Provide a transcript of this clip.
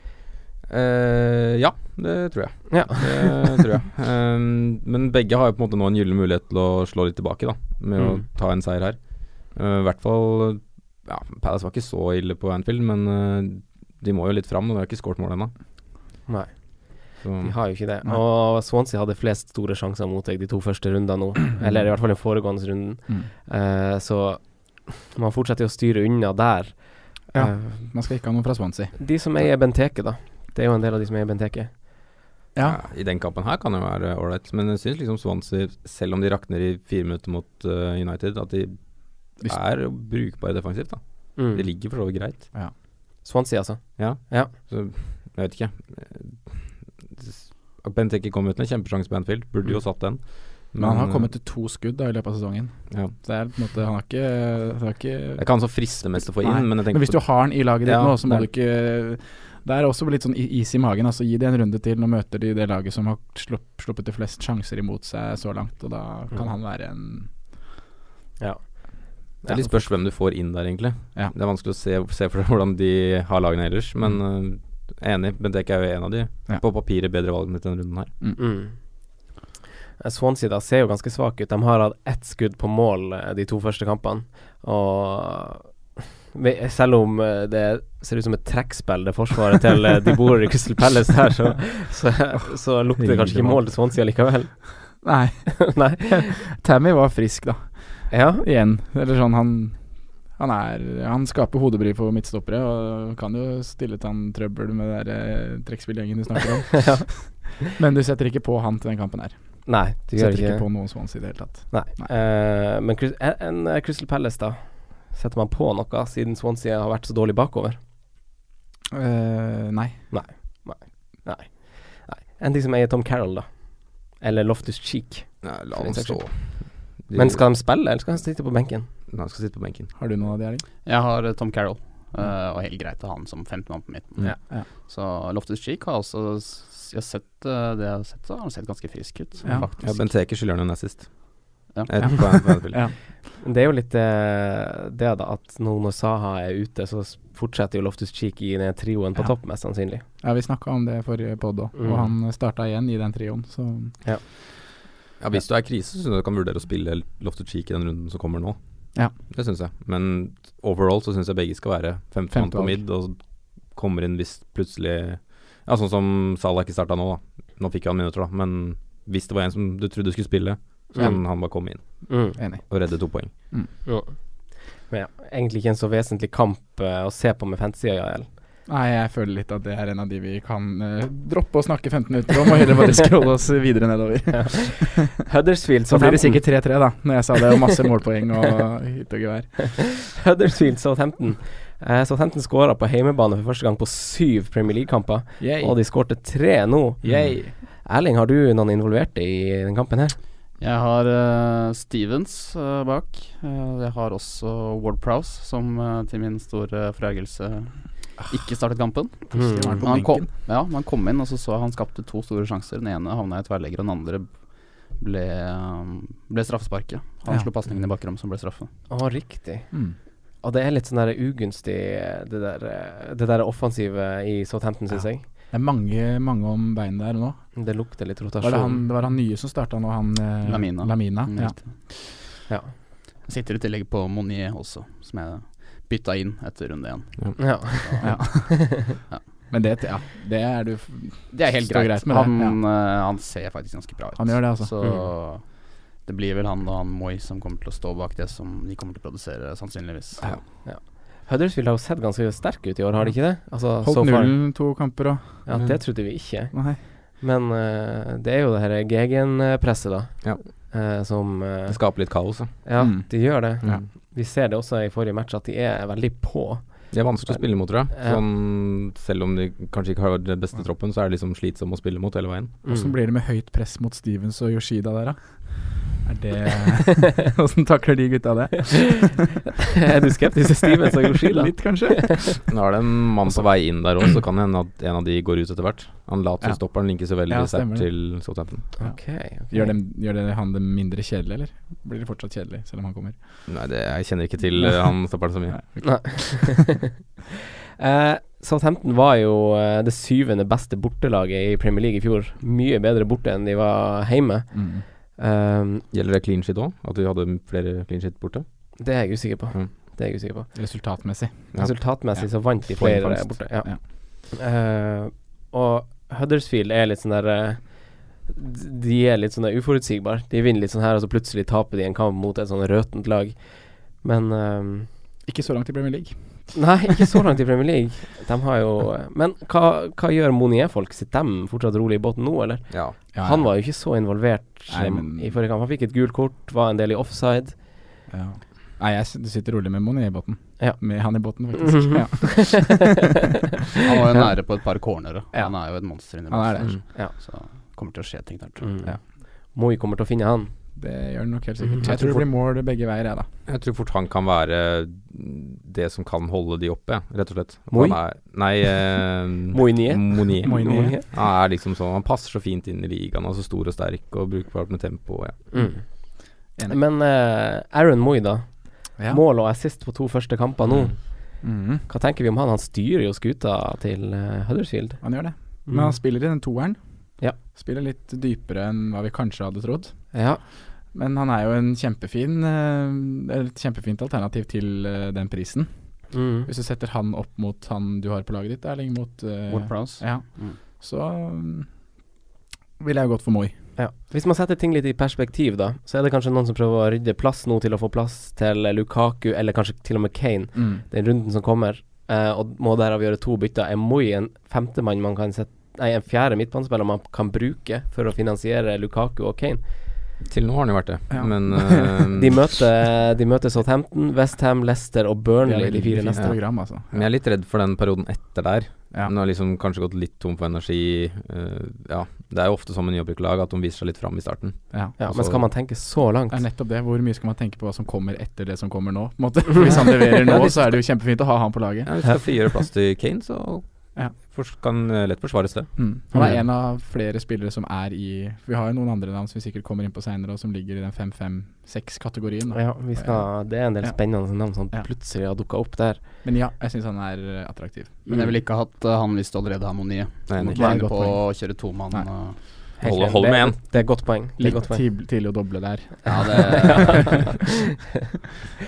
Eh, ja, det tror jeg. Ja. Det tror jeg. Um, men begge har jo på en måte nå en gyllen mulighet til å slå litt tilbake, da. Med å Mm. ta en seier her. Eh, I hvert fall Ja, Palace var ikke så ille på Anfield, men eh, de må jo litt fram. og De har ikke skåret mål ennå. Nei. Så De har jo ikke det. Nei. Og Swansea hadde flest store sjanser mot deg de to første rundene nå. Eller i hvert fall den foregående runden. Eh, så man fortsetter jo å styre unna der. Ja. Eh, Man skal ikke ha noen fra Swansea. de som eier Benteke, da. Det er jo en del av de som eier Benteke. Ja. ja, I den kampen her kan det jo være ålreit, men jeg syns liksom Swansea, selv om de rakner i fire minutter mot eh, United, at de Hvis- er brukbare defensivt. da Mm. Det ligger for så vidt greit. Swansea, altså. Så jeg vet ikke. Eh, Benteke kom ut med en kjempesjanse på Anfield, burde jo satt den. Mm. Men han har eh, kommet til to skudd da, i løpet av sesongen. Ja. Så det er på en måte Han har ikke, han har Det er ikke ikke han som frister altså mest å få inn, Nei, men jeg Men tenker hvis du har han i laget ditt Ja, nå, så må det du ikke Det er også litt sånn i- is i magen. Altså Gi det en runde til. Nå møter de det laget som har slupp- sluppet de flest sjanser imot seg så langt, og da kan Mm. han være en Det er litt spørs hvem du får inn der, egentlig. Ja. Det er vanskelig å se, se for deg hvordan de har lagene ellers, men eh, enig. Benteke er jo en av de. Ja. På papiret bedre valg enn denne runden her. Mm. Eh, Swansea da ser jo ganske svak ut. De har hatt ett skudd på mål eh, de to første kampene. Og vi- selv om eh, det ser ut som et trekkspill, det forsvaret til eh, de bor i Crystal Palace her, så, så, så lukter det kanskje ikke mål til Swansea likevel. Nei, Nei. Tammy var frisk, da. Ja. Igjen. Eller sånn, han han, er, han skaper hodebry for midtstoppere og kan jo stille til han trøbbel med den der, eh, trekkspillgjengen du snakker om. ja. Men du setter ikke på han til den kampen her. Nei, du gjør Setter ikke ikke det. på noen Swansea i det hele tatt. Nei. Eh, men Crys- en, en eh, Crystal Palace, da. Setter man på noe, siden Swansea har vært så dårlig bakover? Eh, nei. Enn de som eier Tom Carroll, da. Eller Loftus Cheek. Nei, la For den han saks stå. De- Men skal de spille, eller skal de sitte på benken? Nei, han skal sitte på benken. Har du noen av de, Erling? Jeg har eh, Tom Carroll, eh, og helt greit å ha han som 15 mann på midten. Mm. Ja. Ja. Så Loftus Cheek har også s- jeg har sett eh, det jeg har sett, så har han sett ganske frisk ut, Ja. faktisk. Ja, Benteke skylder han en assist. Ja. Ett poeng på Anfield. Ja. Men Det er jo litt eh, det, da, at nå når Saha er ute, så s- fortsetter jo Loftus Cheek i den trioen på Ja. topp, mest sannsynlig. Ja, vi snakka om det forrige podd òg, Mm. og han starta igjen i den trioen, så Ja, hvis du er i krise, så syns jeg du kan vurdere å spille Lofted Cheek i den runden som kommer nå. Ja. Det syns jeg. Men overall så syns jeg begge skal være femte mann Femte på valg. midd, og kommer inn hvis plutselig Ja, sånn som Salah ikke starta nå, da. Nå fikk jo han minutter, da, men hvis det var en som du trodde skulle spille, så kan han bare komme inn Mm. enig. og redde to poeng. Men ja, egentlig ikke en så vesentlig kamp eh, å se på med fantasy-øya. eller? Nei, jeg føler litt at det er en av de vi kan eh, droppe å snakke 15 minutter om, og heller bare scrolle oss videre nedover. Huddersfield Så blir det Southampton. sikkert 3-3, da, når jeg sa det, og masse målpoeng og hytte og gevær. Huddersfield Southampton. Eh, Southampton skåra på heimebane for første gang på syv Premier League-kamper, og de skårte tre nå. Yay. Erling, har du noen involverte i den kampen her? Jeg har eh, Stevens eh, bak. Eh, jeg har også Ward Prowse, som eh, til min store forargelse ikke startet kampen. Mm. var Ah. på Men han, kom, benken. ja, men han kom inn, og så så jeg han skapte to store sjanser. Den ene havna i tverrlegger, og den andre ble, eh, ble straffesparket. Han Ja. slo pasningen i bakrommet, som ble straffe. Å, riktig. Mm. Og det er litt sånn der ugunstig, eh, det der, eh, det der offensive i Southampton, syns jeg. Det er mange, mange om beinet der nå. Det lukter litt rotasjon. Var det han, det var han nye som starta nå, han eh, Lamina. Mm, ja. riktig. Ja. Jeg Sitter i tillegg på Monier også, som jeg bytta inn etter runde én. Ja. Men det, ja, det er du f- Det er helt Står greit. greit med det, han, eh, han ser faktisk ganske bra ut. Han gjør det, altså. Så det blir vel han og han Moi som kommer til å stå bak det som de kommer til å produsere, sannsynligvis. Ja. Huddersfield har jo sett ganske sterke ut i år, har de ikke det? Altså, Holdt so far. nullen to kamper og Ja, det trodde vi ikke. Nei. Men eh, det er jo det her Gegen-presset, da. Ja. eh, som eh, Det skaper litt kaos. Ja. Ja, Mm. de gjør det. Ja. Vi ser det også i forrige match, at de er veldig på. De er vanskelig å spille mot, tror jeg. Ja. Sånn, selv om de kanskje ikke har den beste troppen, så er det liksom slitsomme å spille mot hele veien. Åssen Mm. blir det med høyt press mot Stevens og Yoshida der, da? Er det Åssen takler de gutta det? er du skeptisk til Stevens og Yoshida? Litt, kanskje. Nå er det en mann Altså- på vei inn der òg, så kan det hende at en av de går ut etter hvert. Han later Ja. som stopperen linkes jo veldig Ja, sterkt stemmer det. til Southampton. Ok, ok. Gjør det, gjør det han det mindre kjedelig, eller? Blir det fortsatt kjedelig, selv om han kommer? Nei, det, jeg kjenner ikke til eh, han stopperen så mye. Nei. Eh, Southampton var jo eh, det syvende beste bortelaget i Premier League i fjor. Mye bedre borte enn de var hjemme. Mm. Um, Gjelder det clean shit òg? At du hadde flere clean shit borte? det er jeg usikker på. Mm. Det er jeg usikker på. Resultatmessig. Ja. Resultatmessig så vant de flere Poengfangst. borte. Ja. Eh, og Huddersfield er litt sånn der eh, d- De er litt sånn der uforutsigbare. De vinner litt sånn her, og så plutselig taper de en kamp mot et sånn røtent lag. Men ehm, Ikke så langt i Premier League. Nei, ikke så langt i Premier League. De har jo eh, Men hva, hva gjør Monier-folk? Sitter de fortsatt rolig i båten nå, eller? Ja. Ja, Han var jo ikke så involvert Nei, eh, men- i forrige kamp. Han fikk et gult kort, var en del i offside. ja. Nei, jeg s- du sitter rolig med Moni i båten. Ja. Med han i båten, faktisk. Mhm. Ja. Han var jo nære på et par cornere. Ja. Han er jo et monster inni Han er boksen, det. Så det kommer til å skje ting der, tror jeg. Mm. Ja. Moi kommer til å finne han. Det gjør han nok helt Mhm. sikkert. Jeg Jeg tror tror det blir mål begge veier, jeg, da. Jeg tror fort han kan være det som kan holde de oppe, jeg, rett og slett. At Moi? han Er, nei eh, Moinier. Monier. Moinier. Han er liksom sånn Han passer så fint inn i ligaen. Altså stor og sterk og brukbart med tempo. Ja. Mm. Enig. Men eh, Aaron Moi, da. Ja. Mål og assist på to første kamper nå. Mhm. Hva tenker vi om han? Han styrer jo skuta til eh, Huddersfield. Han gjør det. Men han spiller i den toeren. Mhm. Ja. Spiller litt dypere enn hva vi kanskje hadde trodd. Mm. Ja. Men han er jo en kjempefin eh, eller et kjempefint alternativ til eh, den prisen. Mm. Hvis du setter han opp mot han du har på laget ditt, Erling, mot eh, Ward Prowse. Ja. Mm. Så um, ville jeg gått for Moi. ja. Hvis man setter ting litt i perspektiv, da, så er det kanskje noen som prøver å rydde plass nå til å få plass til Lukaku, eller kanskje til og med Kane, den runden som kommer, eh, og må derav gjøre to bytter. Er Moi en femtemann man kan sette Nei, en fjerde midtbanespiller man kan bruke for å finansiere Lukaku og Kane. Til nå har han jo vært det, Ja. men Mm. eh, De møter, de møter Southampton, Westham, Leicester og Burnley, de fire neste. program, altså. Men jeg er litt redd for den perioden etter der. Ja. Nå har jeg liksom kanskje gått litt tom for energi. eh, ja, Det er jo ofte sånn med nyopprykket lag at de viser seg litt fram i starten. Ja. Ja, Og men så- skal man tenke så langt? Det er nettopp det. Hvor mye skal man tenke på hva som kommer etter det som kommer nå? På en måte. Hvis han leverer nå, så er det jo kjempefint å ha han på laget. Ja, Hvis du skal frigjøre plass til Kane, så Ja. Fors- kan eh, lett forsvares, det. Mm. Han er Mm. en av flere spillere som er i Vi har jo noen andre navn som vi sikkert kommer inn på seinere, og som ligger i den 5-5-6-kategorien. da. Ja, vi skal, det er en del Ja. spennende navn som Ja. plutselig har dukka opp der. Men ja, jeg syns han er eh, attraktiv. Men Mm. jeg ville ikke hatt eh, han hvis du allerede har Monier. Nei, Du enig. må Ok. ikke Nei, ende godt på å kjøre to mann. eh, Nei. og- Helt Hold- enig. hold Det- med en. Det er et godt poeng. Det er et Litt godt poeng. tidlig, tidlig å doble der. Ja, det